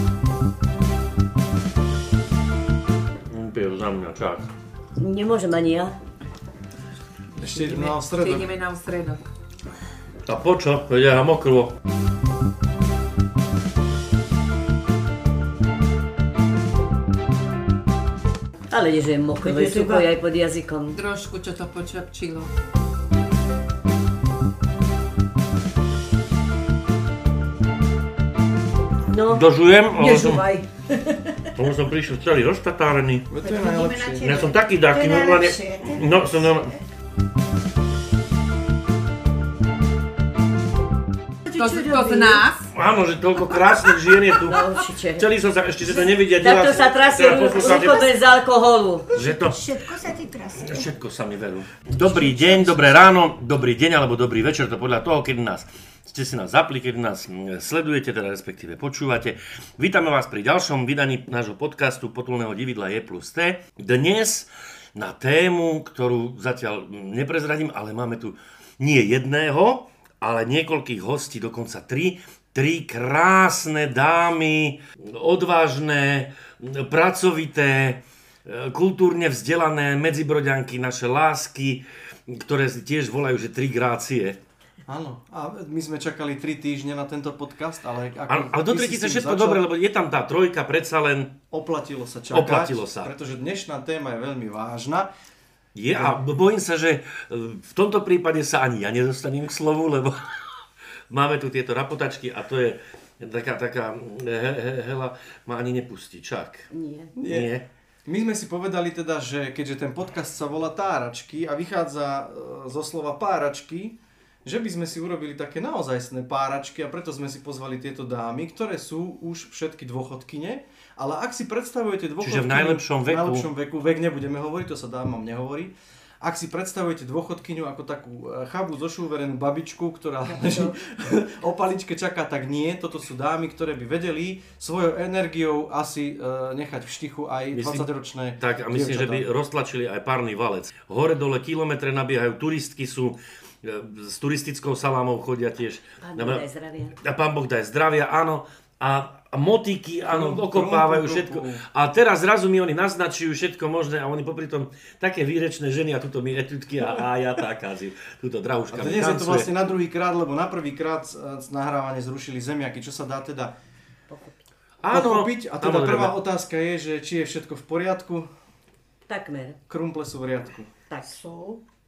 Pijem Mm, za mňa čas. Nemôžem ani ja. Ešte idem na Čiže stredok. ideme na stredok. A počo? Veď ja mám mokrvo. Ale nie, že je mokré, Veď je sucho iba- je aj pod jazykom. Trošku, čo to počapčilo. No, Dožujem, lebo som, nežúvaj. lebo som prišiel celý roztatárený. Veď to je najlepšie. Ja som taký dáky, To je normálne... najlepšie, to je No, som normálne... To, z- to z nás. Áno, že toľko krásnych žien je tu. No, určite. Celý som sa, ešte že to nevidia Takto diváci, sa trasie teda ru- poslucháči, ruko bez alkoholu. Že to... Všetko sa ti trasie. Všetko sa mi verú. Dobrý deň, dobré ráno, dobrý deň alebo dobrý večer, to podľa toho, kedy nás ste si nás zapli, kedy nás mm, sledujete, teda respektíve počúvate. Vítame vás pri ďalšom vydaní nášho podcastu Potulného dividla je plus T. Dnes na tému, ktorú zatiaľ mm, neprezradím, ale máme tu nie jedného, ale niekoľkých hostí, dokonca tri. Tri krásne dámy, odvážne, mm, pracovité, E, kultúrne vzdelané medzibroďanky, naše lásky, ktoré si tiež volajú, že tri grácie. Áno. A my sme čakali 3 týždne na tento podcast, ale ako... A, a do ty si tretice s tým všetko začal, dobre, lebo je tam tá trojka predsa len Oplatilo sa čakať. Oplatilo sa. Pretože dnešná téma je veľmi vážna. je a bojím sa, že e, v tomto prípade sa ani ja nedostanem k slovu, lebo máme tu tieto rapotačky a to je taká, taká e, he, he, hela ma ani nepustí. Čak. Nie. Nie. Nie. My sme si povedali teda, že keďže ten podcast sa volá Táračky a vychádza e, zo slova páračky, že by sme si urobili také naozajstné páračky a preto sme si pozvali tieto dámy, ktoré sú už všetky dôchodkyne. Ale ak si predstavujete dôchodkyne... Čiže v najlepšom veku. V najlepšom veku, vek nebudeme hovoriť, to sa dámam nehovorí. Ak si predstavujete dôchodkyňu ako takú e, chabu zošúverenú babičku, ktorá leží o paličke čaká, tak nie. Toto sú dámy, ktoré by vedeli svojou energiou asi e, nechať v štichu aj Myslím- 20-ročné Tak a myslím, že by roztlačili aj párny valec. Hore dole kilometre nabiehajú, turistky sú, e, s turistickou salámou chodia tiež. Pán Dobre. daj zdravia. A pán Boh daj zdravia, áno. A a motiky, áno, Krumpu, okopávajú krumpu, všetko. krumpu. A teraz zrazu mi oni naznačujú všetko možné a oni popri tom také výrečné ženy a tuto mi etutky a, a ja taká si, tuto drahuška A mi dnes je to tancuje. vlastne na druhý krát, lebo na prvý krát e, nahrávanie zrušili zemiaky, čo sa dá teda Áno, pochopiť. A teda samozrejme. prvá otázka je, že či je všetko v poriadku. Takmer. Krumple sú v riadku. Tak. Sú